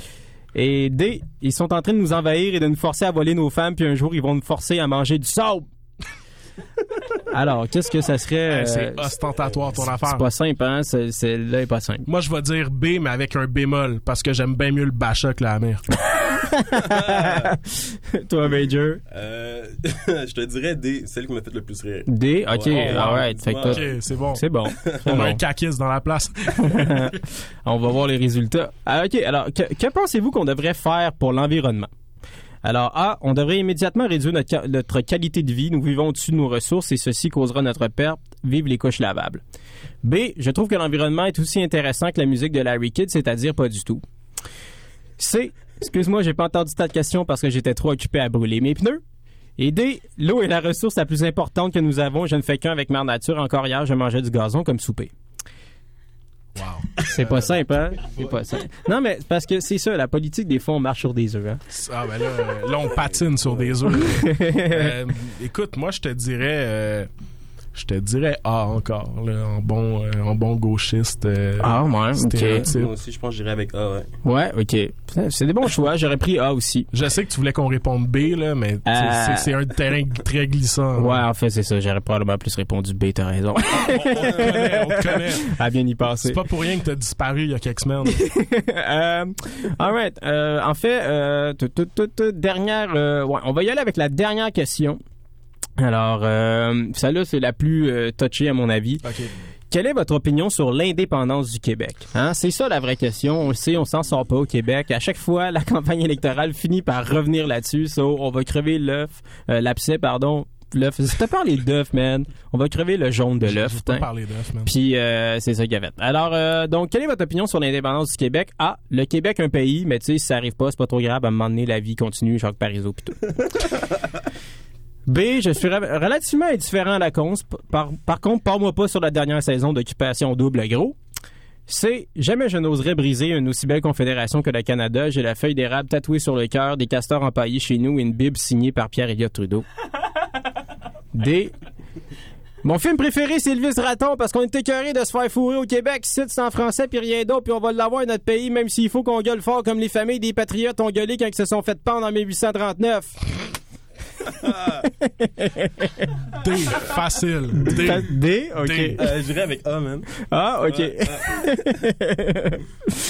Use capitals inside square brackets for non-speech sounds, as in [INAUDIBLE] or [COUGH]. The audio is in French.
Et D, ils sont en train de nous envahir et de nous forcer à voler nos femmes, puis un jour, ils vont nous forcer à manger du sable. [LAUGHS] Alors, qu'est-ce que ça serait... C'est euh, ostentatoire ton affaire. c'est pas simple, hein? C'est, c'est, là, est pas simple. Moi, je vais dire B, mais avec un bémol, parce que j'aime bien mieux le Bacha que la mer. [LAUGHS] Toi, Major? Euh, [LAUGHS] je te dirais D, celle qui m'a fait le plus rire. D, ok, Ouais. alright. Fait que Ok, c'est bon. C'est bon. C'est On a un caquiste dans la place. On va voir les résultats. Ah, OK, alors, que, que pensez-vous qu'on devrait faire pour l'environnement? Alors, A, on devrait immédiatement réduire notre, qualité de vie. Nous vivons au-dessus de nos ressources et ceci causera notre perte. Vive les couches lavables. B, je trouve que l'environnement est aussi intéressant que la musique de Larry Kidd, c'est-à-dire pas du tout. C, excuse-moi, j'ai pas entendu ta question parce que j'étais trop occupé à brûler mes pneus. Et D, l'eau est la ressource la plus importante que nous avons. Je ne fais qu'un avec Mère Nature. Encore hier, je mangeais du gazon comme souper. C'est pas simple, hein? C'est pas simple. Non, mais parce que c'est ça, la politique, des fois, on marche sur des œufs, hein? Ah ben là, euh, là on patine sur des œufs. [LAUGHS] Euh, écoute, moi je te dirais, euh, je te dirais A encore, là, en bon, euh, en bon gauchiste. euh, Ah, ouais, stéréotype. Moi aussi, je pense que j'irais avec A, ouais. Ouais, OK. C'est des bons choix. J'aurais pris A aussi. Je sais que tu voulais qu'on réponde B, là, mais c'est- Euh, c'est un terrain très glissant. Ouais, en fait, c'est ça. J'aurais probablement plus répondu B, t'as raison. on, on te connaît, on te connaît. [LAUGHS] À bien y passer. C'est pas pour rien que t'as disparu il y a quelques semaines. [LAUGHS] euh, alright. Euh, en fait, euh, tout, tout, tout, tout, dernière. euh, ouais, on va y aller avec la dernière question. Alors, euh, celle-là, c'est la plus euh, touchée à mon avis. Quelle est votre opinion sur l'indépendance du Québec? Hein? C'est ça la vraie question. On le sait, on s'en sort pas au Québec. À chaque fois, [LAUGHS] la campagne électorale finit par revenir là-dessus. So, on va crever l'œuf, euh, l'abcès, pardon. L'œuf. Si t'as parlé d'œuf, man, on va crever le jaune de l'œuf. T'in. parlé d'œuf, man. Puis euh, c'est ça avait. Alors, euh, donc, quelle est votre opinion sur l'indépendance du Québec? Ah, le Québec, un pays, mais tu sais, si ça arrive pas, c'est pas trop grave. À un moment donné, la vie continue, Jacques Parizeau pis tout. [LAUGHS] B, je suis relativement indifférent à la cause. Par, par contre, parle-moi pas sur la dernière saison d'occupation double gros. C, jamais je n'oserais briser une aussi belle confédération que le Canada. J'ai la feuille d'érable tatouée sur le cœur, des castors empaillés chez nous et une bible signée par Pierre-Éliott Trudeau. D, mon film préféré, c'est Elvis Raton parce qu'on est écœuré de se faire fourrer au Québec. Ici, c'est en français puis rien d'autre, puis on va l'avoir notre pays, même s'il faut qu'on gueule fort comme les familles des patriotes ont gueulé quand ils se sont fait pendre en 1839. [LAUGHS] D, facile. D. D, ok. D. Euh, j'irais avec A, man. Ah, ok. [LAUGHS]